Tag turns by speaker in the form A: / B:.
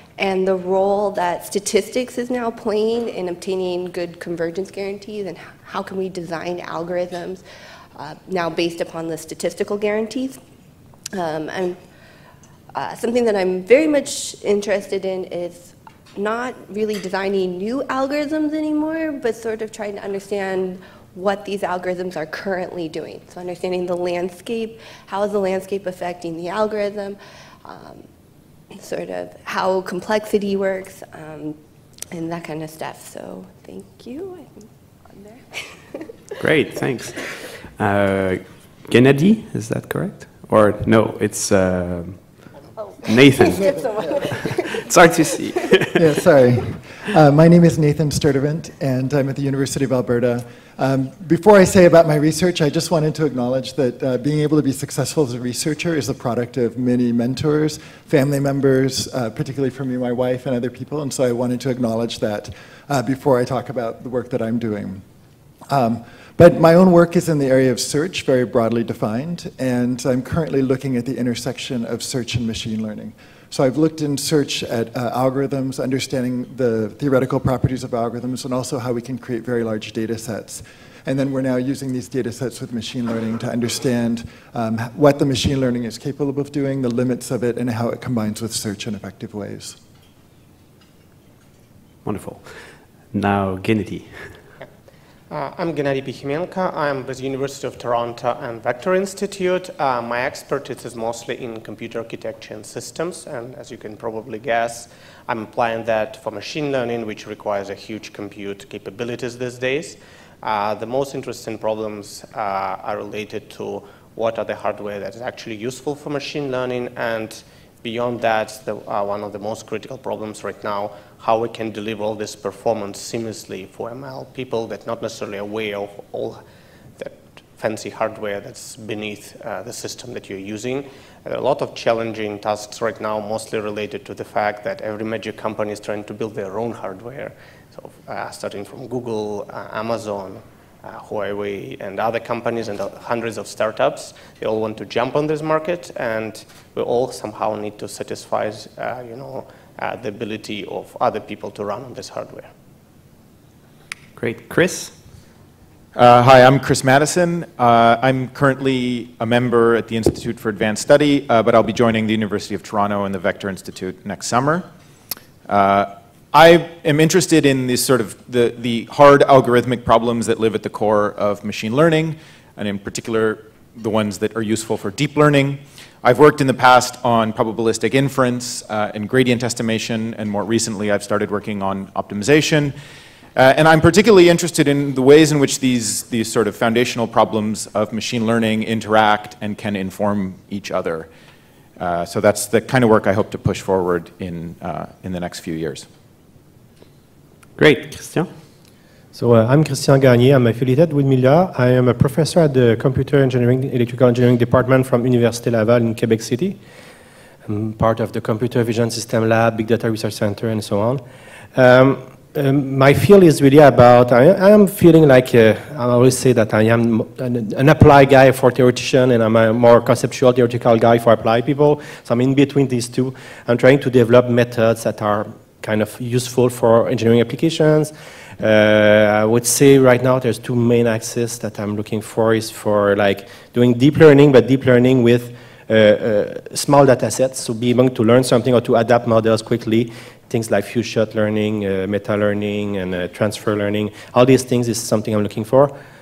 A: and the role that statistics is now playing in obtaining good convergence guarantees and how can we design algorithms uh, now based upon the statistical guarantees. Um, and uh, something that I'm very much interested in is not really designing new algorithms anymore, but sort of trying to understand what these algorithms are currently doing. So understanding the landscape, how is the landscape affecting the algorithm, um, sort of how complexity works um, and that kind of stuff. So thank you. I'm there.
B: Great, thanks. Uh, Gennady, is that correct? Or no, it's uh, oh. Nathan. it's hard to see.
C: yeah, sorry. Uh, my name is Nathan Sturtevant, and I'm at the University of Alberta. Um, before I say about my research, I just wanted to acknowledge that uh, being able to be successful as a researcher is the product of many mentors, family members, uh, particularly for me, my wife, and other people. And so I wanted to acknowledge that uh, before I talk about the work that I'm doing. Um, but my own work is in the area of search, very broadly defined, and I'm currently looking at the intersection of search and machine learning. So I've looked in search at uh, algorithms, understanding the theoretical properties of algorithms, and also how we can create very large data sets. And then we're now using these data sets with machine learning to understand um, what the machine learning is capable of doing, the limits of it, and how it combines with search in effective ways.
B: Wonderful. Now, Gennady.
D: Uh, I'm Gennady Pekhimenko. I'm with University of Toronto and Vector Institute. Uh, my expertise is mostly in computer architecture and systems, and as you can probably guess, I'm applying that for machine learning, which requires a huge compute capabilities these days. Uh, the most interesting problems uh, are related to what are the hardware that is actually useful for machine learning, and beyond that, the, uh, one of the most critical problems right now how we can deliver all this performance seamlessly for ML people that not necessarily aware of all that fancy hardware that's beneath uh, the system that you're using. a lot of challenging tasks right now, mostly related to the fact that every major company is trying to build their own hardware. So uh, starting from Google, uh, Amazon, uh, Huawei, and other companies and hundreds of startups, they all want to jump on this market, and we all somehow need to satisfy, uh, you know, uh, the ability of other people to run on this hardware.
B: Great. Chris?
E: Uh, hi, I'm Chris Maddison. Uh, I'm currently a member at the Institute for Advanced Study, uh, but I'll be joining the University of Toronto and the Vector Institute next summer. Uh, I am interested in this sort of the, the hard algorithmic problems that live at the core of machine learning, and in particular, the ones that are useful for deep learning. I've worked in the past on probabilistic inference uh, and gradient estimation, and more recently I've started working on optimization. Uh, and I'm particularly interested in the ways in which these, these sort of foundational problems of machine learning interact and can inform each other. Uh, so that's the kind of work I hope to push forward in, uh, in the next few years.
B: Great. Christian?
F: So uh, I'm Christian Gagné. I'm affiliated with Mila. I am a professor at the Computer Engineering, Electrical Engineering Department from Université Laval in Quebec City. I'm part of the Computer Vision System Lab, Big Data Research Center, and so on. Um, um, my field is really about, I, I am feeling like, uh, I always say that I am an, an applied guy for theoretician and I'm a more conceptual theoretical guy for applied people. So I'm in between these two. I'm trying to develop methods that are kind of useful for engineering applications I would say right now there's two main axes that I'm looking for is for like doing deep learning, but deep learning with uh, uh, small data sets, so be able to learn something or to adapt models quickly. Things like few shot learning, uh, meta learning, and uh, transfer learning. All these things is something I'm looking for.